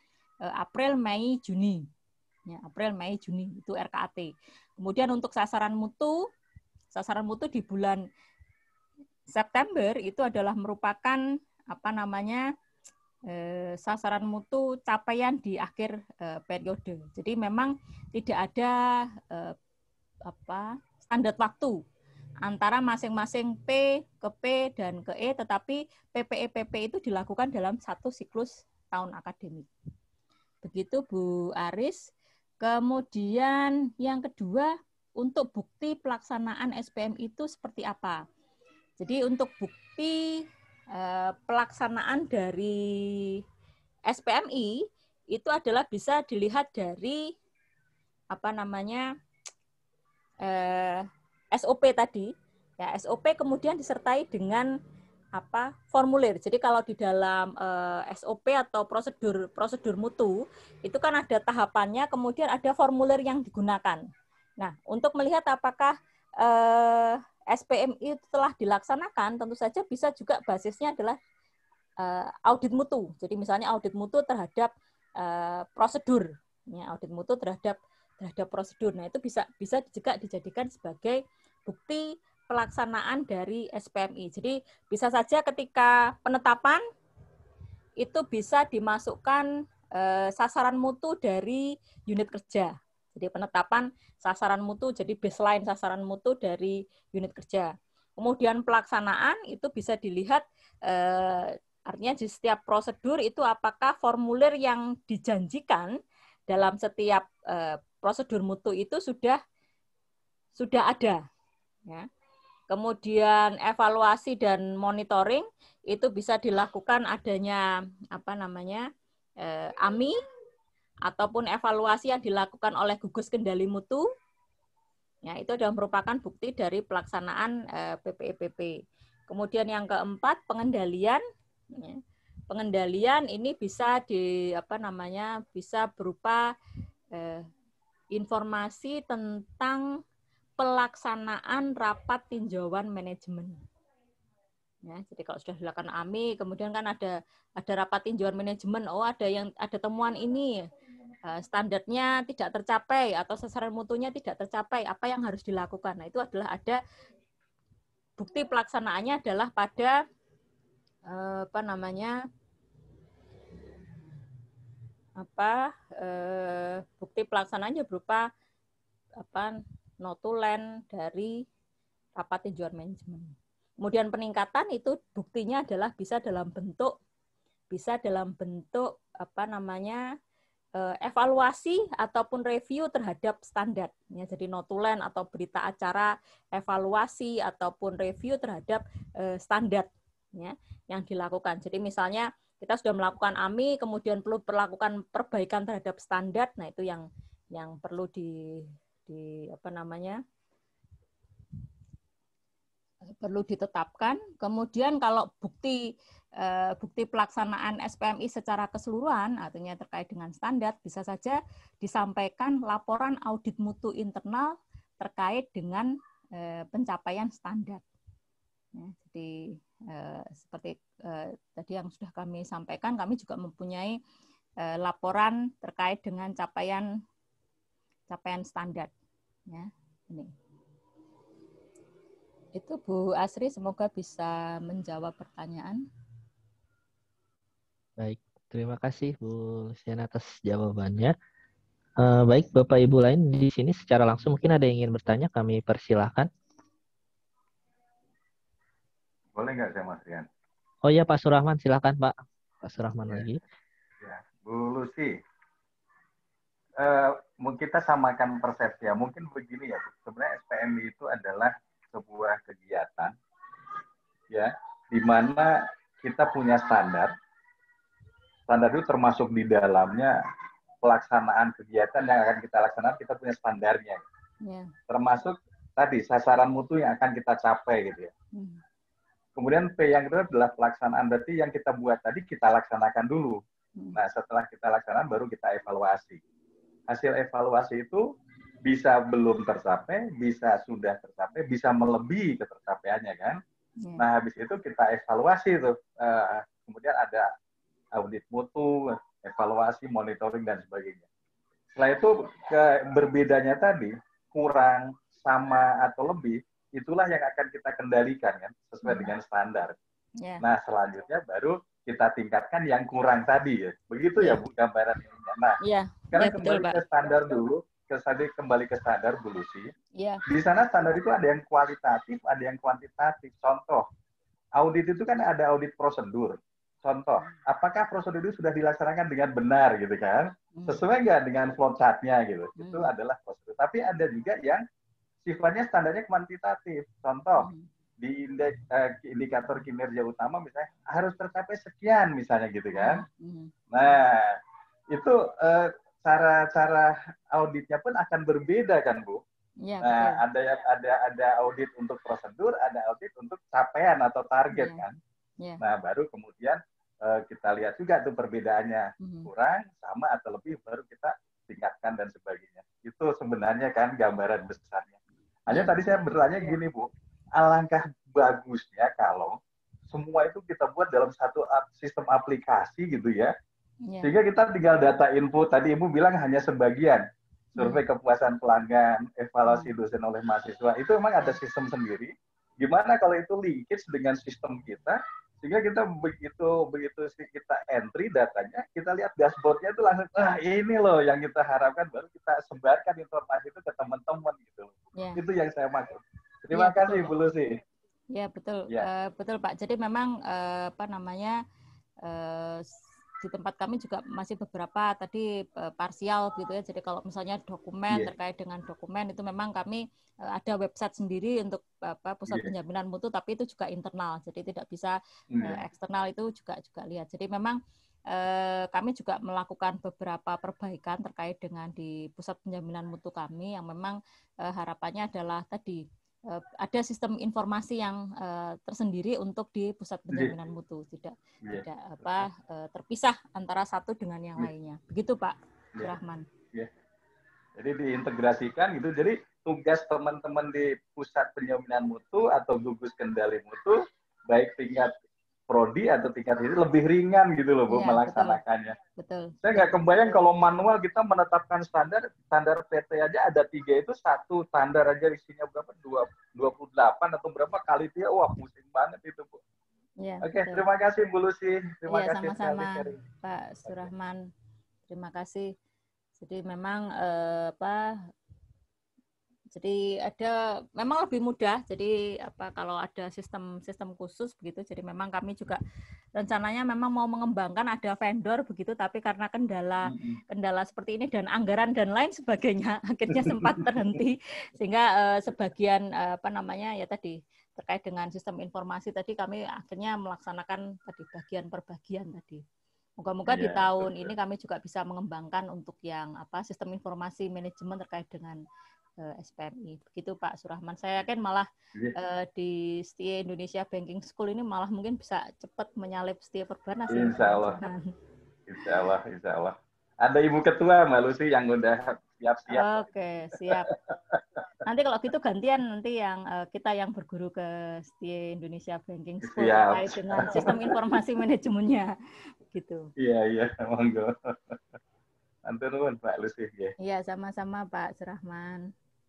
eh, April, Mei, Juni. Ya, April, Mei, Juni itu RKAT. Kemudian untuk sasaran mutu sasaran mutu di bulan September itu adalah merupakan apa namanya eh, sasaran mutu capaian di akhir periode. Jadi memang tidak ada apa standar waktu antara masing-masing P ke P dan ke E, tetapi PPEPP itu dilakukan dalam satu siklus tahun akademik. Begitu Bu Aris. Kemudian yang kedua untuk bukti pelaksanaan SPM itu seperti apa. Jadi untuk bukti eh, pelaksanaan dari SPMI itu adalah bisa dilihat dari apa namanya eh, SOP tadi. Ya, SOP kemudian disertai dengan apa formulir. Jadi kalau di dalam eh, SOP atau prosedur prosedur mutu itu kan ada tahapannya, kemudian ada formulir yang digunakan. Nah, untuk melihat apakah eh, SPMI telah dilaksanakan, tentu saja bisa juga basisnya adalah eh, audit mutu. Jadi misalnya audit mutu terhadap eh, prosedur, ya, audit mutu terhadap terhadap prosedur. Nah, itu bisa bisa juga dijadikan sebagai bukti pelaksanaan dari SPMI. Jadi bisa saja ketika penetapan itu bisa dimasukkan eh, sasaran mutu dari unit kerja. Jadi penetapan sasaran mutu jadi baseline sasaran mutu dari unit kerja. Kemudian pelaksanaan itu bisa dilihat eh, artinya di setiap prosedur itu apakah formulir yang dijanjikan dalam setiap eh, prosedur mutu itu sudah sudah ada ya. Kemudian evaluasi dan monitoring itu bisa dilakukan adanya apa namanya eh, AMI ataupun evaluasi yang dilakukan oleh gugus kendali mutu, ya itu adalah merupakan bukti dari pelaksanaan eh, PPEPP. Kemudian yang keempat pengendalian, ya. pengendalian ini bisa di apa namanya bisa berupa eh, informasi tentang pelaksanaan rapat tinjauan manajemen. Ya, jadi kalau sudah dilakukan AMI, kemudian kan ada ada rapat tinjauan manajemen, oh ada yang ada temuan ini, Eh, standarnya tidak tercapai atau sasaran mutunya tidak tercapai, apa yang harus dilakukan? Nah, itu adalah ada bukti pelaksanaannya adalah pada eh, apa namanya? Apa eh, bukti pelaksanaannya berupa apa notulen dari rapat tinjauan manajemen. Kemudian peningkatan itu buktinya adalah bisa dalam bentuk bisa dalam bentuk apa namanya Eh, evaluasi ataupun review terhadap standar. Ya, jadi notulen atau berita acara evaluasi ataupun review terhadap uh, standar ya, yang dilakukan. Jadi misalnya kita sudah melakukan AMI, kemudian perlu melakukan perbaikan terhadap standar. Nah itu yang yang perlu di, di apa namanya perlu ditetapkan. Kemudian kalau bukti Eh, bukti pelaksanaan SPMI secara keseluruhan, artinya terkait dengan standar, bisa saja disampaikan laporan audit mutu internal terkait dengan eh, pencapaian standar. Ya, jadi seperti eh, tadi yang sudah kami sampaikan, kami juga mempunyai eh, laporan terkait dengan capaian capaian standar. Ya, ini. Itu Bu Asri, semoga bisa menjawab pertanyaan. Baik, terima kasih Bu Sian atas jawabannya. Baik, Bapak Ibu lain di sini secara langsung mungkin ada yang ingin bertanya, kami persilahkan. Boleh nggak saya Mas Rian? Oh iya Pak Surahman, silakan Pak. Pak Surahman ya. lagi. Ya, Bu Lucy, uh, kita samakan persepsi ya. Mungkin begini ya, sebenarnya SPMI itu adalah sebuah kegiatan ya, di mana kita punya standar. Standar itu termasuk di dalamnya pelaksanaan kegiatan yang akan kita laksanakan kita punya standarnya yeah. termasuk tadi sasaran mutu yang akan kita capai gitu ya mm. Kemudian P yang kedua adalah pelaksanaan berarti yang kita buat tadi kita laksanakan dulu mm. nah setelah kita laksanakan baru kita evaluasi hasil evaluasi itu bisa belum tercapai bisa sudah tercapai bisa melebihi ketercapaiannya kan yeah. nah habis itu kita evaluasi tuh uh, kemudian ada audit mutu evaluasi, monitoring dan sebagainya. Setelah itu ke berbedanya tadi kurang, sama atau lebih, itulah yang akan kita kendalikan kan sesuai dengan standar. Yeah. Nah selanjutnya baru kita tingkatkan yang kurang tadi ya. Begitu yeah. ya bu gambaran ini. Nah yeah. sekarang yeah, kembali betul, ke standar dulu. Ke tadi kembali ke standar dulu sih. Yeah. Di sana standar itu ada yang kualitatif, ada yang kuantitatif. Contoh, audit itu kan ada audit prosedur. Contoh, apakah prosedur itu sudah dilaksanakan dengan benar gitu kan? Hmm. Sesuai nggak dengan flowchartnya gitu? Hmm. Itu adalah prosedur. Tapi ada juga yang sifatnya standarnya kuantitatif. Contoh, hmm. di indeks, uh, indikator kinerja utama misalnya harus tercapai sekian misalnya gitu kan? Nah, itu uh, cara-cara auditnya pun akan berbeda kan Bu? Ya, nah, betul. ada yang ada ada audit untuk prosedur, ada audit untuk capaian atau target ya. kan? Yeah. Nah, baru kemudian uh, kita lihat juga tuh perbedaannya mm-hmm. kurang, sama atau lebih, baru kita tingkatkan dan sebagainya. Itu sebenarnya kan gambaran besarnya. Hanya tadi saya bertanya gini Bu, alangkah bagusnya kalau semua itu kita buat dalam satu sistem aplikasi gitu ya. Yeah. Sehingga kita tinggal data input. Tadi Ibu bilang hanya sebagian. Survei mm-hmm. kepuasan pelanggan, evaluasi mm-hmm. dosen oleh mahasiswa. Itu memang ada sistem sendiri. Gimana kalau itu linkage dengan sistem kita, sehingga kita begitu begitu sih kita entry datanya kita lihat dashboardnya itu langsung ah ini loh yang kita harapkan. Baru kita sebarkan informasi itu ke teman-teman gitu. Yeah. itu yang saya maksud. Terima yeah, kasih Bu Lucy. Ya betul. Ya. Uh, betul Pak. Jadi memang uh, apa namanya uh, di tempat kami juga masih beberapa tadi uh, parsial gitu ya. Jadi kalau misalnya dokumen yeah. terkait dengan dokumen itu memang kami uh, ada website sendiri untuk apa pusat yeah. penjaminan mutu tapi itu juga internal. Jadi tidak bisa yeah. uh, eksternal itu juga juga lihat. Jadi memang uh, kami juga melakukan beberapa perbaikan terkait dengan di pusat penjaminan mutu kami yang memang harapannya adalah tadi ada sistem informasi yang uh, tersendiri untuk di pusat penjaminan yeah. mutu tidak yeah. tidak apa uh, terpisah antara satu dengan yang yeah. lainnya begitu Pak yeah. Rahman. Yeah. Jadi diintegrasikan gitu. Jadi tugas teman-teman di pusat penjaminan mutu atau gugus kendali mutu baik tingkat prodi atau tingkat ini lebih ringan gitu loh Bu ya, melaksanakannya. Betul. Saya nggak kebayang kalau manual kita menetapkan standar standar PT aja ada tiga itu satu standar aja isinya berapa dua dua puluh delapan atau berapa kali dia wah pusing banget itu Bu. Ya, Oke, betul. terima kasih Bu Lucy. Terima ya, kasih sama-sama Pak Surahman. Terima kasih. Jadi memang eh, apa jadi ada memang lebih mudah. Jadi apa kalau ada sistem sistem khusus begitu. Jadi memang kami juga rencananya memang mau mengembangkan ada vendor begitu tapi karena kendala kendala seperti ini dan anggaran dan lain sebagainya akhirnya sempat terhenti sehingga uh, sebagian uh, apa namanya ya tadi terkait dengan sistem informasi tadi kami akhirnya melaksanakan tadi bagian per bagian tadi. Moga-moga ya, di tahun betul. ini kami juga bisa mengembangkan untuk yang apa sistem informasi manajemen terkait dengan uh, eh, SPMI. Begitu Pak Surahman. Saya yakin malah uh, di Setia Indonesia Banking School ini malah mungkin bisa cepat menyalip Setia Perbanas. Insya Allah. Insya Allah, Insya Allah. Ada Ibu Ketua Mbak Lucy yang udah siap-siap. Oke, siap. Nanti kalau gitu gantian nanti yang uh, kita yang berguru ke STI Indonesia Banking School siap. terkait dengan sistem informasi manajemennya gitu. Iya, iya, monggo. Antun Pak Lucy Iya, sama-sama Pak Surahman.